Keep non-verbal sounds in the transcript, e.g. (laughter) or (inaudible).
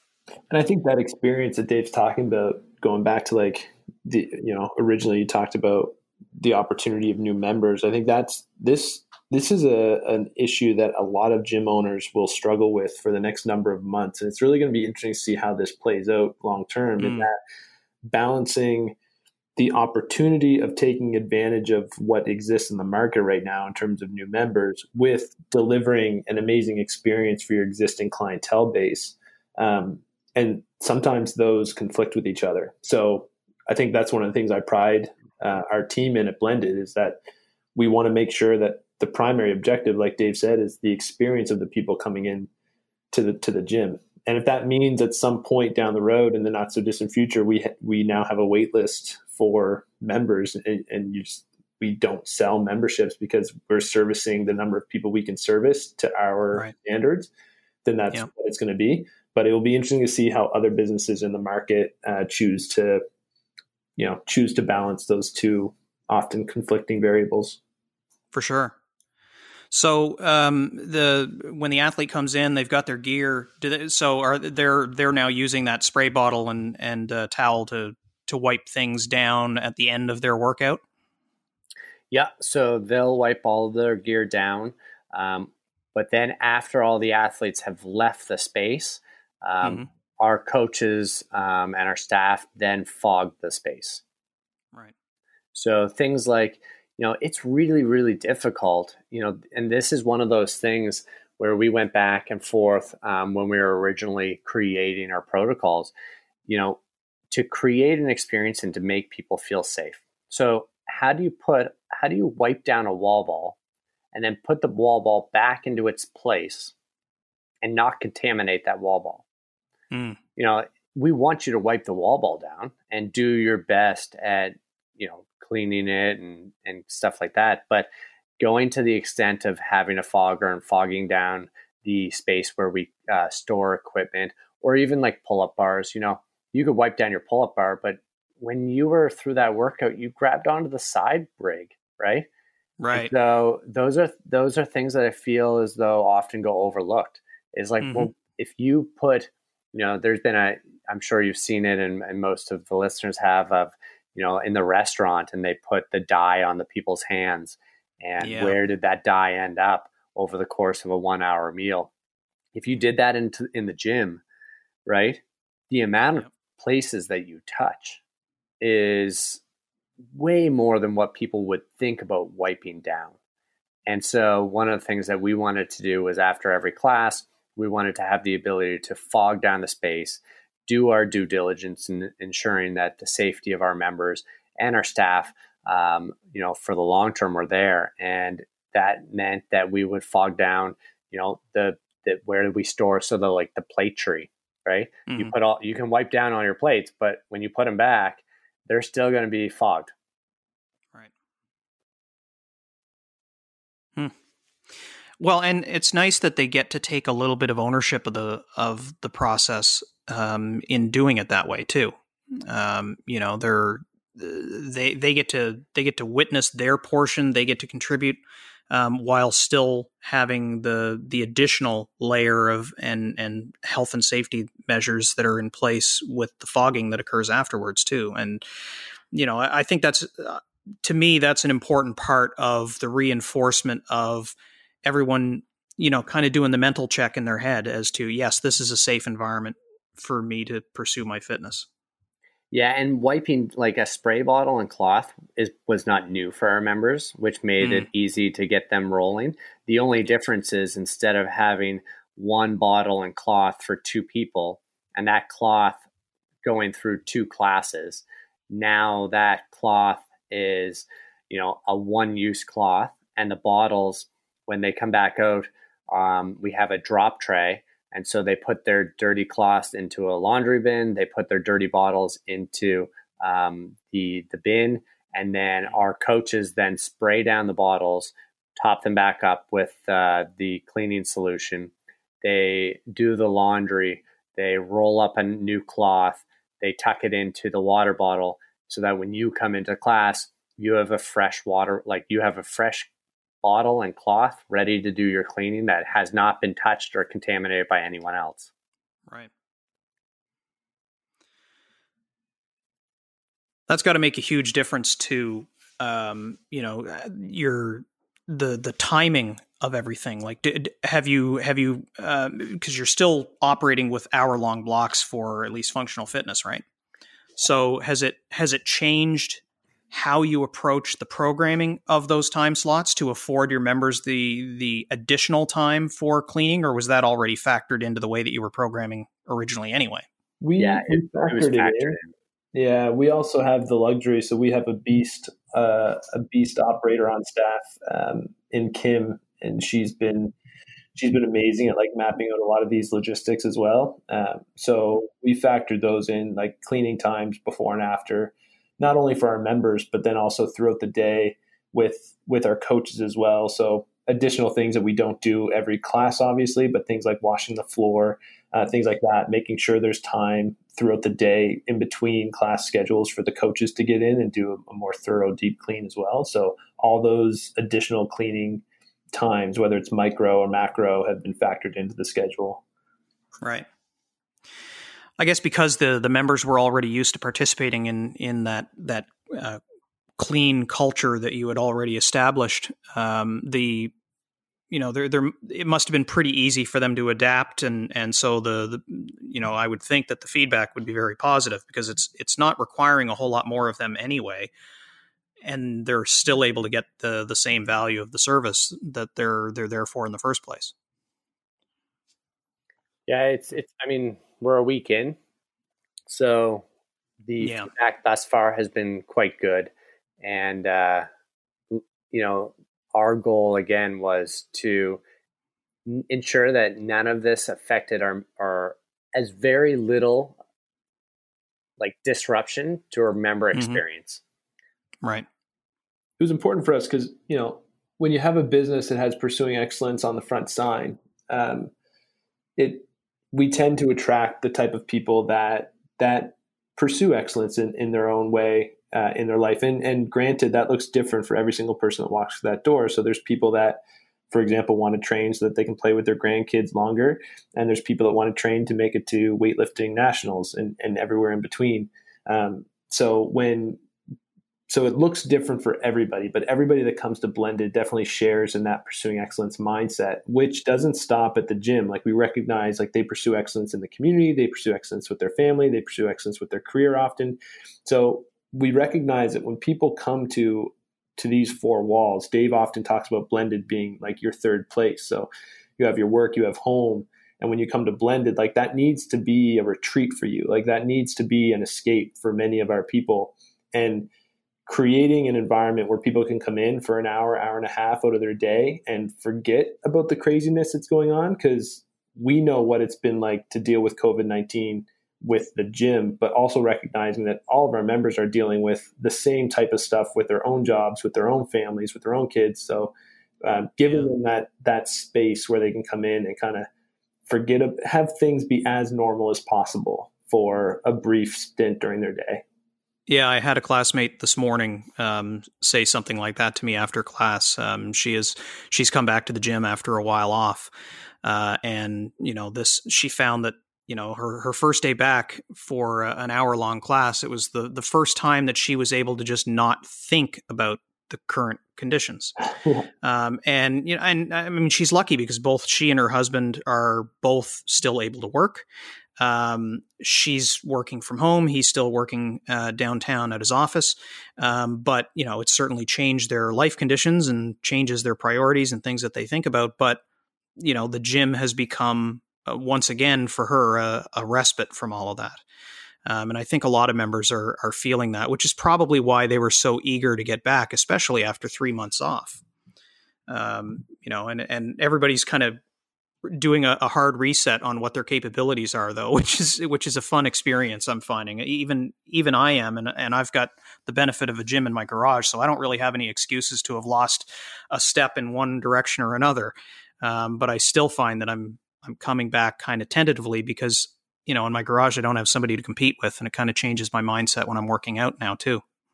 And I think that experience that Dave's talking about, going back to like the, you know, originally you talked about the opportunity of new members. I think that's this. This is a an issue that a lot of gym owners will struggle with for the next number of months, and it's really going to be interesting to see how this plays out long term. Mm. In that balancing the opportunity of taking advantage of what exists in the market right now in terms of new members with delivering an amazing experience for your existing clientele base. Um, and sometimes those conflict with each other. So I think that's one of the things I pride uh, our team in at Blended is that we want to make sure that the primary objective, like Dave said, is the experience of the people coming in to the to the gym. And if that means at some point down the road in the not so distant future, we ha- we now have a wait list for members, and, and you just, we don't sell memberships because we're servicing the number of people we can service to our right. standards, then that's what it's going to be but it will be interesting to see how other businesses in the market uh, choose to you know choose to balance those two often conflicting variables for sure so um, the when the athlete comes in, they've got their gear. They, so are they're they're now using that spray bottle and and uh, towel to to wipe things down at the end of their workout. Yeah, so they'll wipe all of their gear down. Um, But then after all the athletes have left the space, um, mm-hmm. our coaches um, and our staff then fog the space. Right. So things like, you know, it's really, really difficult, you know, and this is one of those things where we went back and forth um, when we were originally creating our protocols, you know, to create an experience and to make people feel safe. So how do you put, how do you wipe down a wall ball and then put the wall ball back into its place and not contaminate that wall ball? Mm. You know, we want you to wipe the wall ball down and do your best at, you know, cleaning it and, and stuff like that. But going to the extent of having a fogger and fogging down the space where we uh, store equipment or even like pull-up bars you know you could wipe down your pull-up bar but when you were through that workout you grabbed onto the side rig right right so those are those are things that i feel as though often go overlooked is like mm-hmm. well if you put you know there's been a i'm sure you've seen it and, and most of the listeners have of you know in the restaurant and they put the dye on the people's hands. And yeah. where did that dye end up over the course of a one hour meal? If you did that into in the gym right the amount of places that you touch is way more than what people would think about wiping down. And so one of the things that we wanted to do was after every class we wanted to have the ability to fog down the space do our due diligence in ensuring that the safety of our members and our staff um, you know, for the long term were there. And that meant that we would fog down, you know, the, the where we store so the like the plate tree, right? Mm-hmm. You put all you can wipe down all your plates, but when you put them back, they're still going to be fogged. Right. Hmm. Well, and it's nice that they get to take a little bit of ownership of the of the process um, in doing it that way too. Um, you know, they're they they get to they get to witness their portion. They get to contribute um, while still having the the additional layer of and and health and safety measures that are in place with the fogging that occurs afterwards too. And you know, I, I think that's uh, to me that's an important part of the reinforcement of everyone you know kind of doing the mental check in their head as to yes this is a safe environment for me to pursue my fitness yeah, and wiping like a spray bottle and cloth is was not new for our members, which made mm. it easy to get them rolling. The only difference is instead of having one bottle and cloth for two people and that cloth going through two classes, now that cloth is, you know, a one use cloth and the bottles when they come back out, um, we have a drop tray and so they put their dirty cloths into a laundry bin. They put their dirty bottles into um, the the bin, and then our coaches then spray down the bottles, top them back up with uh, the cleaning solution. They do the laundry. They roll up a new cloth. They tuck it into the water bottle so that when you come into class, you have a fresh water, like you have a fresh bottle and cloth ready to do your cleaning that has not been touched or contaminated by anyone else. Right. That's got to make a huge difference to, um, you know, your the the timing of everything. Like, did, have you have you because um, you're still operating with hour long blocks for at least functional fitness, right? So has it has it changed how you approach the programming of those time slots to afford your members the the additional time for cleaning, or was that already factored into the way that you were programming originally anyway? We, yeah, it, factored, it, factored in. in. Yeah, we also have the luxury, so we have a beast, uh, a beast operator on staff um, in Kim, and she's been she's been amazing at like mapping out a lot of these logistics as well. Um, so we factored those in, like cleaning times before and after not only for our members, but then also throughout the day with with our coaches as well. So additional things that we don't do every class, obviously, but things like washing the floor, uh, things like that, making sure there's time throughout the day in between class schedules for the coaches to get in and do a, a more thorough deep clean as well. So all those additional cleaning times, whether it's micro or macro, have been factored into the schedule. Right. I guess because the the members were already used to participating in in that that uh, clean culture that you had already established, um, the you know, there, there, it must have been pretty easy for them to adapt, and and so the, the, you know, I would think that the feedback would be very positive because it's it's not requiring a whole lot more of them anyway, and they're still able to get the the same value of the service that they're they're there for in the first place. Yeah, it's it's. I mean, we're a week in, so the yeah. feedback thus far has been quite good, and uh, you know, our goal again was to ensure that none of this affected our our as very little like disruption to our member mm-hmm. experience. Right. It was important for us because you know when you have a business that has pursuing excellence on the front sign, um, it we tend to attract the type of people that that pursue excellence in, in their own way uh, in their life. And, and granted, that looks different for every single person that walks through that door. So there's people that, for example, want to train so that they can play with their grandkids longer. And there's people that want to train to make it to weightlifting nationals and, and everywhere in between. Um, so when so it looks different for everybody, but everybody that comes to Blended definitely shares in that pursuing excellence mindset, which doesn't stop at the gym. Like we recognize, like they pursue excellence in the community, they pursue excellence with their family, they pursue excellence with their career often. So we recognize that when people come to to these four walls, Dave often talks about Blended being like your third place. So you have your work, you have home, and when you come to blended like that needs to be a retreat for you like that needs to be an escape for many of our people and creating an environment where people can come in for an hour, hour and a half out of their day and forget about the craziness that's going on because we know what it's been like to deal with COVID 19 with the gym, but also recognizing that all of our members are dealing with the same type of stuff with their own jobs, with their own families, with their own kids. So, um, giving them that that space where they can come in and kind of forget, have things be as normal as possible for a brief stint during their day. Yeah, I had a classmate this morning um, say something like that to me after class. Um, she is she's come back to the gym after a while off, uh, and you know this. She found that you know her her first day back for uh, an hour long class. It was the the first time that she was able to just not think about the current conditions. (laughs) um, and you know, and I mean, she's lucky because both she and her husband are both still able to work. Um, she's working from home. He's still working uh, downtown at his office. Um, but, you know, it's certainly changed their life conditions and changes their priorities and things that they think about. But, you know, the gym has become, uh, once again, for her, a, a, respite from all of that. Um, and I think a lot of members are, are feeling that, which is probably why they were so eager to get back, especially after three months off. Um, you know, and, and everybody's kind of doing a, a, hard reset on what their capabilities are though (laughs) which is which is a fun experience i'm finding. Even even i am and, and i've got the benefit of a gym in my garage so i don't really have any excuses to have lost a step in one direction or another. Um, but i still find that i'm i'm coming back kind of tentatively because you know in my garage i don't have somebody to compete with and it kind of changes my mindset when i'm working out now too.